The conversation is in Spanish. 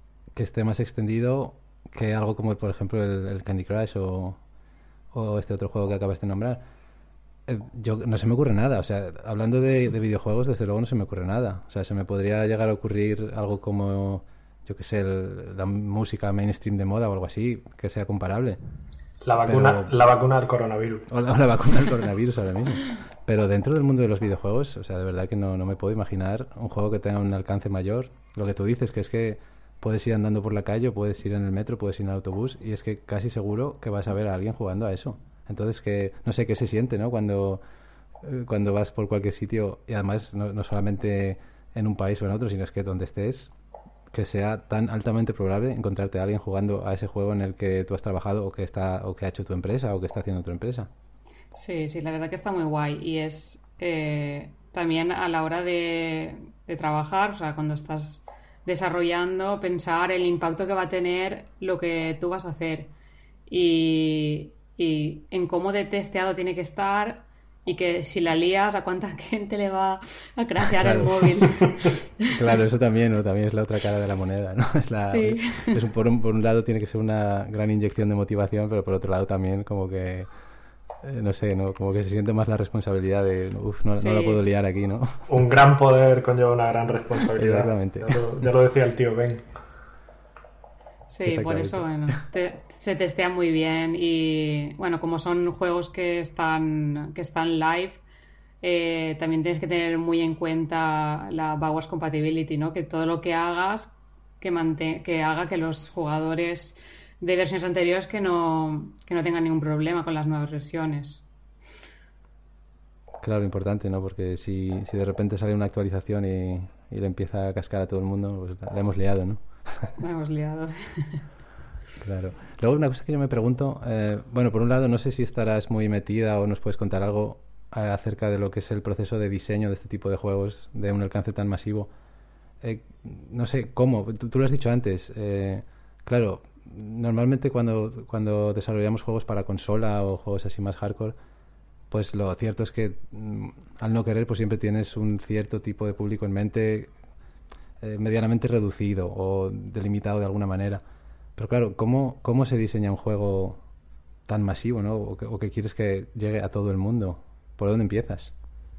que esté más extendido que algo como, por ejemplo, el Candy Crush o, este otro juego que acabas de nombrar. Eh, yo no se me ocurre nada, o sea, hablando de, videojuegos, desde luego no se me ocurre nada. O sea, se me podría llegar a ocurrir algo como, yo qué sé, la música mainstream de moda o algo así, que sea comparable. La vacuna, la vacuna del coronavirus. O la, vacuna del coronavirus ahora mismo. Pero dentro del mundo de los videojuegos, o sea, de verdad que no, no me puedo imaginar un juego que tenga un alcance mayor. Lo que tú dices, que es que puedes ir andando por la calle, puedes ir en el metro, puedes ir en el autobús y es que casi seguro que vas a ver a alguien jugando a eso. Entonces, que no sé qué se siente, ¿no? Cuando, eh, cuando vas por cualquier sitio y además no, no, solamente en un país o en otro, sino es que donde estés, que sea tan altamente probable encontrarte a alguien jugando a ese juego en el que tú has trabajado o que, está, o que ha hecho tu empresa o que está haciendo tu empresa. Sí, sí, la verdad que está muy guay y es eh, también a la hora de, trabajar, o sea, cuando estás desarrollando, pensar el impacto que va a tener lo que tú vas a hacer y, en cómo de testeado tiene que estar y que si la lías, a cuánta gente le va a crashear el móvil. claro, eso también, ¿no? también es la otra cara de la moneda, ¿no? Es la, es un, por, un, lado tiene que ser una gran inyección de motivación, pero por otro lado también como que eh, no sé, ¿no? Como que se siente más la responsabilidad de, uff, no, la puedo liar aquí, ¿no? Un gran poder conlleva una gran responsabilidad. Exactamente. Ya lo, decía el tío Ben. Sí, por eso, bueno, se testea muy bien y, bueno, como son juegos que están, que están live, eh, también tienes que tener muy en cuenta la backwards compatibility, ¿no? Que todo lo que hagas que, que haga que los jugadores de versiones anteriores que no, que no tengan ningún problema con las nuevas versiones. Claro, importante, ¿no? Porque si, si de repente sale una actualización y, y, le empieza a cascar a todo el mundo, pues la hemos liado, ¿no? La hemos liado. claro. Luego una cosa que yo me pregunto, eh, bueno, por un lado no sé si estarás muy metida o nos puedes contar algo eh, acerca de lo que es el proceso de diseño de este tipo de juegos de un alcance tan masivo. Eh, no sé, ¿cómo? Tú, lo has dicho antes. Eh, claro, normalmente cuando, cuando desarrollamos juegos para consola o juegos así más hardcore, pues lo cierto es que mm, al no querer, pues siempre tienes un cierto tipo de público en mente eh, medianamente reducido o delimitado de alguna manera. Pero claro, ¿cómo, cómo se diseña un juego tan masivo, ¿no? O que, quieres que llegue a todo el mundo? ¿Por dónde empiezas?